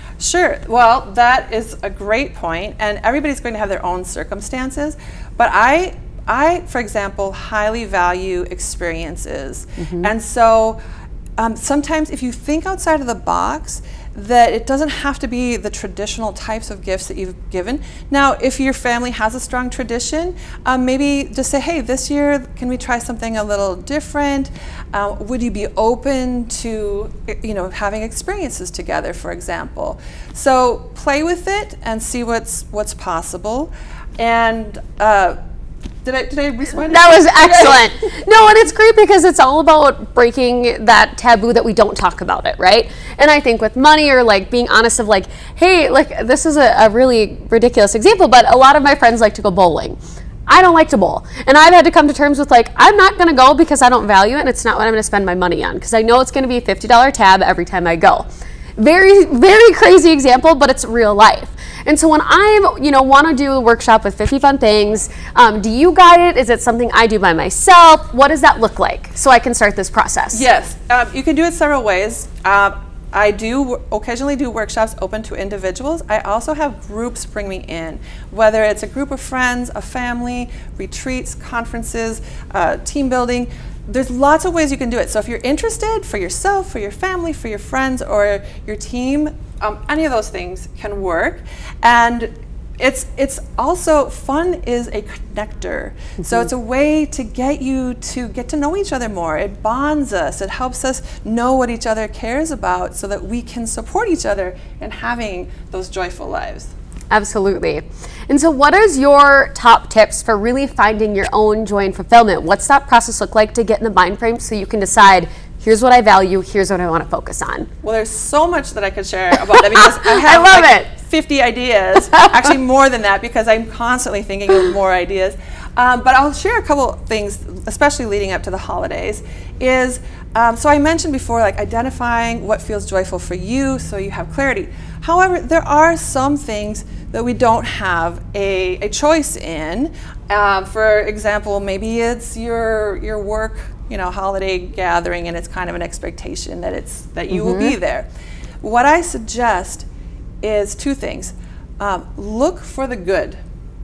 Sure. Well, that is a great point, and everybody's going to have their own circumstances. But I, I, for example, highly value experiences, mm-hmm. and so um, sometimes if you think outside of the box, that it doesn't have to be the traditional types of gifts that you've given. Now, if your family has a strong tradition, um, maybe just say, hey, this year, can we try something a little different? Uh, would you be open to, you know, having experiences together, for example? So play with it and see what's, what's possible. And uh, Did I did I respond? That was excellent. no, and it's great because it's all about breaking that taboo that we don't talk about it, right? And I think with money or like being honest of like, hey, like this is a, a really ridiculous example, but a lot of my friends like to go bowling. I don't like to bowl. And I've had to come to terms with like, I'm not going to go because I don't value it and it's not what I'm going to spend my money on because I know it's going to be a $50 tab every time I go. Very, very crazy example, but it's real life. And so when I, you know, want to do a workshop with 50 fun things, um, do you guide it? Is it something I do by myself? What does that look like so I can start this process? Yes, um, you can do it several ways. Um, I do occasionally do workshops open to individuals. I also have groups bring me in, whether it's a group of friends, a family, retreats, conferences, uh, team building there's lots of ways you can do it. So if you're interested for yourself, for your family, for your friends, or your team, um, any of those things can work. And it's it's also fun is a connector. Mm-hmm. So it's a way to get you to get to know each other more. It bonds us. It helps us know what each other cares about so that we can support each other in having those joyful lives. Absolutely. And so, what is your top tips for really finding your own joy and fulfillment? What's that process look like to get in the mind frame so you can decide here's what I value, here's what I want to focus on? Well, there's so much that I could share about that because I have I love like it. 50 ideas, actually more than that because I'm constantly thinking of more ideas. Um, but I'll share a couple things, especially leading up to the holidays. Is um, so I mentioned before, like identifying what feels joyful for you, so you have clarity. However, there are some things that we don't have a, a choice in. Um, for example, maybe it's your your work, you know, holiday gathering, and it's kind of an expectation that it's that you mm-hmm. will be mm-hmm. there. What I suggest is two things: um, look for the good.